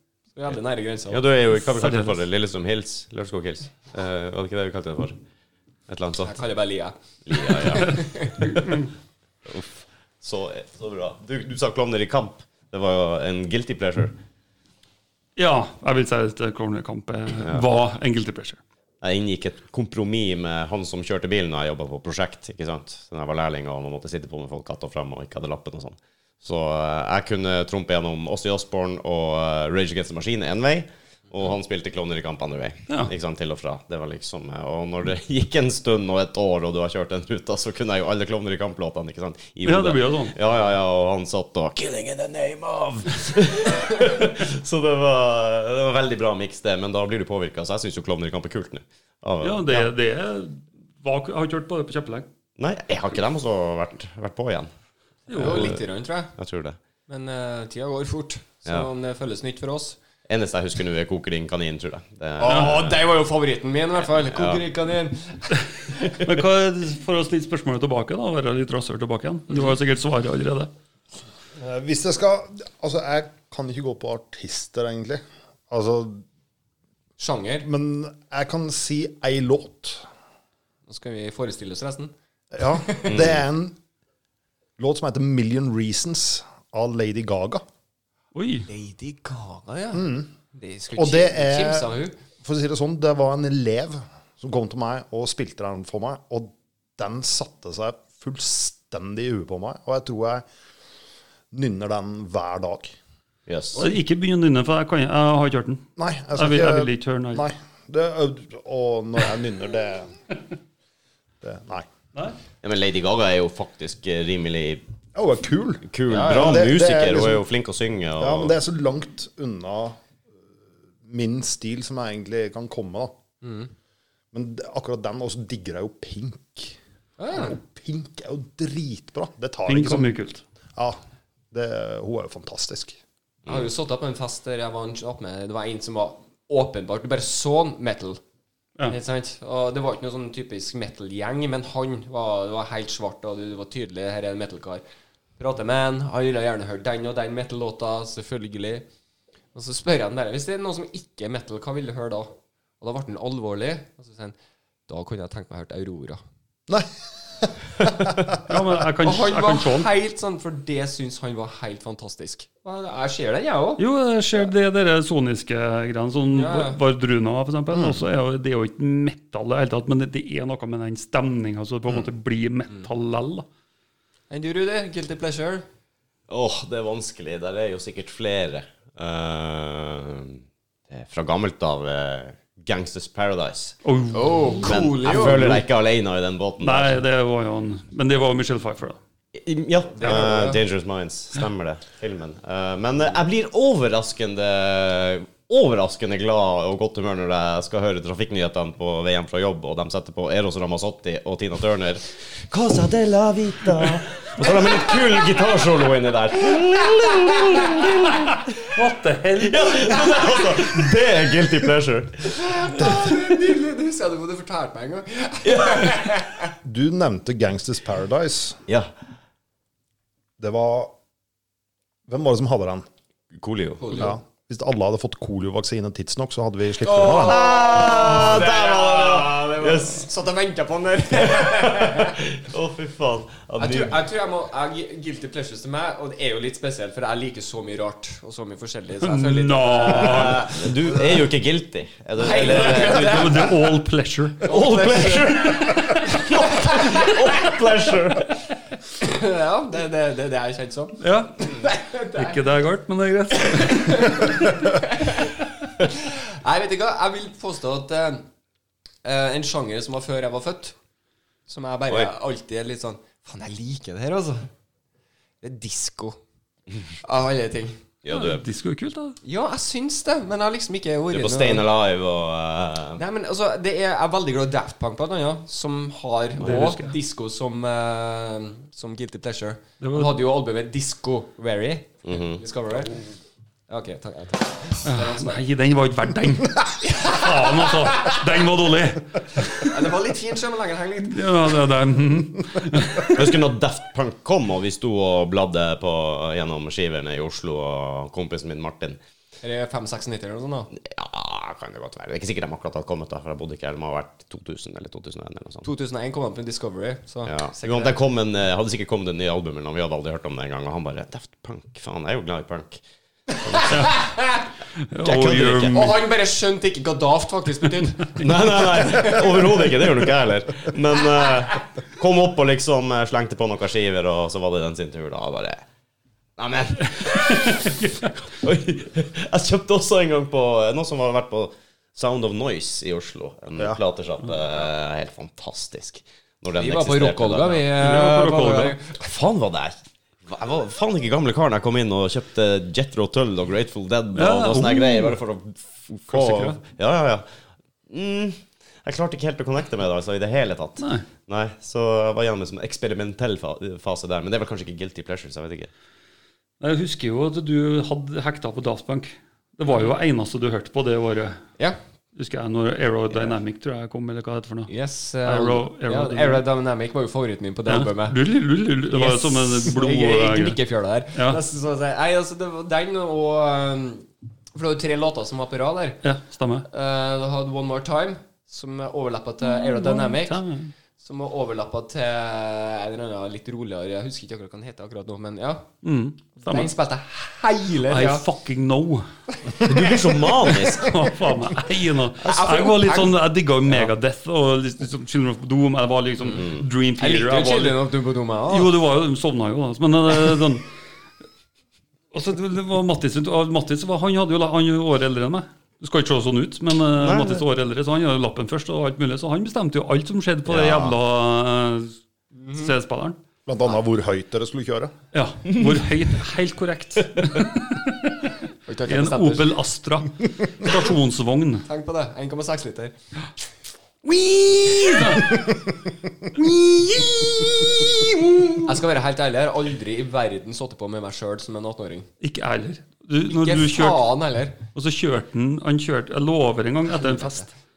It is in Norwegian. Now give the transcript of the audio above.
Så Veldig nære grensa. Ja, du er jo Hva vi kalte det for? Lillestrøm Hills? Lørenskog Hills? Eh, var det ikke det vi kalte det for? Et eller annet Jeg sånt. kaller det bare Lia. Lia, ja. Uff. Så, så bra. Du, du sa klovner i kamp. Det var jo en guilty pleasure. ja. Jeg vil si at Cornerkamp eh, var en guilty pleasure. Jeg inngikk et kompromiss med han som kjørte bilen da jeg jobba på prosjekt. ikke sant? Da jeg var lærling og man måtte sitte på med folk katt og fram og ikke hadde lappen og sånn. Så eh, jeg kunne trumpe gjennom Ossie Osborne og eh, Rage Against the Machine én vei, og han spilte Klovner i kamp andre vei. Ja. Ikke sant, Til og fra. Det var liksom eh, Og når det gikk en stund og et år, og du har kjørt den ruta, så kunne jeg jo alle Klovner i kamp-låtene, ikke sant? I Ja, hodet. det blir jo sånn. Ja, ja, ja, og han satt og Killing in the name of Så det var, det var veldig bra miks, det. Men da blir du påvirka. Så jeg syns jo Klovner i kamp er kult nå. Av- Ja, det, det var, Jeg har ikke hørt på det på kjempelenge. Nei, jeg har ikke dem også vært, vært på igjen. Jo, litt, grann, tror jeg. Jeg tror det. Men eh, tida går fort, så Ja. om det føles nytt for oss Eneste jeg husker nå, er koker inn kanin, tror jeg. Det, Å, Ah. det var jo favoritten min, i hvert fall. Kokerikanin. Men hva, for å stille spørsmålet tilbake, da, være litt rassere tilbake igjen. Du har jo sikkert svaret allerede. Eh, Hvis jeg skal Altså, jeg kan ikke gå på artister, egentlig. Altså, Sjanger. men jeg kan si ei låt. Nå skal vi forestille oss resten. Ja, det er en låt som heter 'Million Reasons' av Lady Gaga. Oi. Lady Gaga, ja. Det Mm. skulle Og det kim- er- kimsa hun. For å si det sånn, det var en elev som kom til meg og spilte den for meg, og den satte seg fullstendig i huet på meg, og jeg tror jeg nynner den hver dag. Jøss. Så ikke begynn å nynne, for jeg, kan, jeg har ikke hørt den. Nei, jeg Jeg skal vil, ikke jeg vil ikke høre den. Nei. Det, og når jeg nynner, det, det Nei. Nei? Ja, men Lady Gaga er jo faktisk eh, rimelig Hun er kul. kul, Ja, ja, bra det- det er musiker. Hun er liksom- jo flink å synge. Og, Ja, men det er så langt unna øh, min stil som jeg egentlig kan komme, da. Men det- akkurat den, og så digger jeg jo pink. Og pink er jo dritbra. Det tar Ring ikke så sånn mye kult. Ja, det, hun er jo fantastisk. Jeg har jo satt opp på en fest der jeg var en kjapp med Det var en som var åpenbart Du bare så han metal. Ja. Ikke sant? Og det var ikke noen sånn typisk metal-gjeng, men han var, det var helt svart, og det var tydelig her er en metal-kar. Prater med han, han ville gjerne hørt den og den metal-låta, selvfølgelig. Og så spør jeg han bare Hvis det er noen som ikke er metal, hva vil du høre da? Og da ble han alvorlig. Og så sier han Da kunne jeg tenkt meg å høre Aurora. Nei, Ja, men jeg kan, Og han jeg kan se var den. helt sånn, for det syns han var helt fantastisk. Og Jeg ser den, jeg òg. Jo, jeg ser det dere soniske greiene, sånn Ja, Mm. ja. Vardruna for eksempel. Også er jo, det er jo ikke metal i det hele tatt, men det, det er noe med den stemninga som på Mm. en måte blir metal lell. da. Enn du, Rudi? Guilty pleasure? Åh, det er vanskelig. Der er jo sikkert flere. Eh, det er fra gammelt av eh, Gangsters Paradise. Oh. Oh, Men jeg føler deg ikke alene i den båten. Nei, det var jo en Men det var jo Michelle Pfeiffer, da. I- Ja. ja. eh, Dangerous Minds. Stemmer det. Filmen. Eh, men eh, jeg blir overraskende Overraskende glad og godt humør når jeg skal høre trafikknyhetene på vei hjem fra jobb, og de setter på Eros Ramazzotti og Tina Turner. Casa de la vita Og så har de en litt kul gitarsolo inni der. What the hell? Altså, det er guilty pleasure. Nydelig! Det husker jeg du hadde fortalt meg en gang. du nevnte Gangsters Paradise. Ja. Det var Hvem var det som hadde den? Coolio. Ja. Hvis alle hadde fått koliovaksine tidsnok, så hadde vi sluppet unna den. Ah, der var det! Yes. Satt og venta på den der. Å, fy faen. Ja, Jeg ny- tror jeg, tror jeg må jeg, Guilty pleasures til meg, og det er jo litt spesielt, for jeg liker så mye rart og så mye forskjellig. Så jeg føler litt No. Eh, Du er jo ikke guilty. Er du, Nei, eller, det er- The all pleasure. all pleasure! all pleasure! Ja, det er det, det, er det jeg er kjent som. Ja. Ikke det er galt, men det er greit. Nei, vet du hva, jeg vil påstå at eh, eh, en sjanger som var før jeg var født, som jeg bare Oi. alltid er litt sånn Faen, jeg liker det her, altså. Det er disko. Av alle ting. Ja, du er, Disko er kult, da. Ja, jeg syns det, men jeg har liksom ikke vært du er på noe- Stayin' Alive og eh, Nei, men altså, det er, jeg er veldig glad i Daft Punk, blant annet, som har òg husker jeg. disko som, eh, som guilty pleasure. Det var- Han hadde jo albumet Disco Very. Mhm. Discovery. Oh. Ok, takk. takk. Nei, den var ikke verdt den. Faen, altså. Den var dårlig. Ja, Det var litt fint, sjø, men lenger henger litt. Ja, det, det, mhm. Husker du når Daft Punk kom, og vi sto og bladde på, gjennom skiverne i Oslo, og kompisen min Martin Er det 5-96 eller noe sånt? da? Ja, kan det godt være. Det er ikke sikkert de akkurat har kommet, da, for jeg bodde ikke her. Det må ha vært 2000 eller 2001 eller noe sånt. 2001 kom han på Discovery, så Ja. sikkert- Uansett, det kom en, eh, hadde sikkert kommet en ny album, men vi hadde aldri hørt om det engang. Og han bare Daft Punk, faen, jeg er jo glad i punk. Jeg Oh, kødder you're ikke. Og han bare skjønte ikke hva daft faktisk betydde. Nei, nei, nei, overhodet ikke. Det gjør du ikke jeg heller. Men eh, kom opp og liksom eh, slengte på noen skiver, og så var det den sin tur, da. Og bare Neimen Oi. Jeg kjøpte også en gang på noen som har vært på Sound of Noise i Oslo. En Ja. platesjappe. eh, Helt fantastisk. Når den Vi var på eksisterte da. Rockolga, vi. eh, var på Rockholga. Hva faen var det her? Jeg var faen ikke gamle karen da jeg kom inn og kjøpte Jetro Tull og Grateful Dead og Ja, noe oh. sånne greier, bare for å f- få Klassikere. Ja, ja, ja. Mm, jeg klarte ikke helt å connecte med det altså, i det hele tatt. Nei. så jeg var gjennom en sånn eksperimentell fa fase der. Men det er vel kanskje ikke guilty pleasures, jeg vet ikke. Jeg husker jo at du hadde hekta på Daft Punk. Det var jo det eneste du hørte på det året. Ja. Husker jeg når Aerodynamic tror jeg kom, eller hva det heter for noe. Yes. eh, Aero- ja, aerodynamic. Aerodynamic var jo favoritten min på det albumet. Lull, lull, lull. Det var jo Yes. som en I- i blod... Gnikkefjøla der. Ja. Nesten sånn å si. Nei, altså, det var den og um, For det var jo tre låter som var på rad der. Ja, stemmer. Eh, Du hadde One More Time, som overlappa til Aerodynamic. Stemmer. Som var overlappa til en eller annen litt roligere Jeg husker ikke akkurat hva den heter akkurat nå, men ja. Mm, Den stemmer. spilte hele I tida. fucking know. Du blir så manisk. Å, faen meg, ei, nå. får Jeg var litt opp- sånn, jeg digga jo Megadeth og liksom Children of Doom. Jeg var liksom Dream Jeg likte Theater. jo Jeg var litt, Children of Doom på Doma. jo, det var jo, de sovna jo, da. Men eh, sånn Og så det det var Mattis, og Mattis var, han hadde jo la- han er jo året eldre enn meg. Du skal ikke se sånn ut, men eh, Mattis er året eldre, så han hadde jo lappen først, og alt mulig, så han bestemte jo alt som skjedde på det Ja. jævla eh, CD-spilleren. Blant annet hvor høyt dere skulle kjøre. Ja, hvor høyt? Helt korrekt. I en Opel Astra stasjonsvogn. Tenk på det. 1,6 liter. Jeg skal være helt ærlig, jeg har aldri i verden sittet på med meg sjøl som en 18-åring. Ikke jeg heller. Du, når Ikke du kjørte faen heller. Og så kjørte han Han kjørte, jeg lover en gang, etter en fest.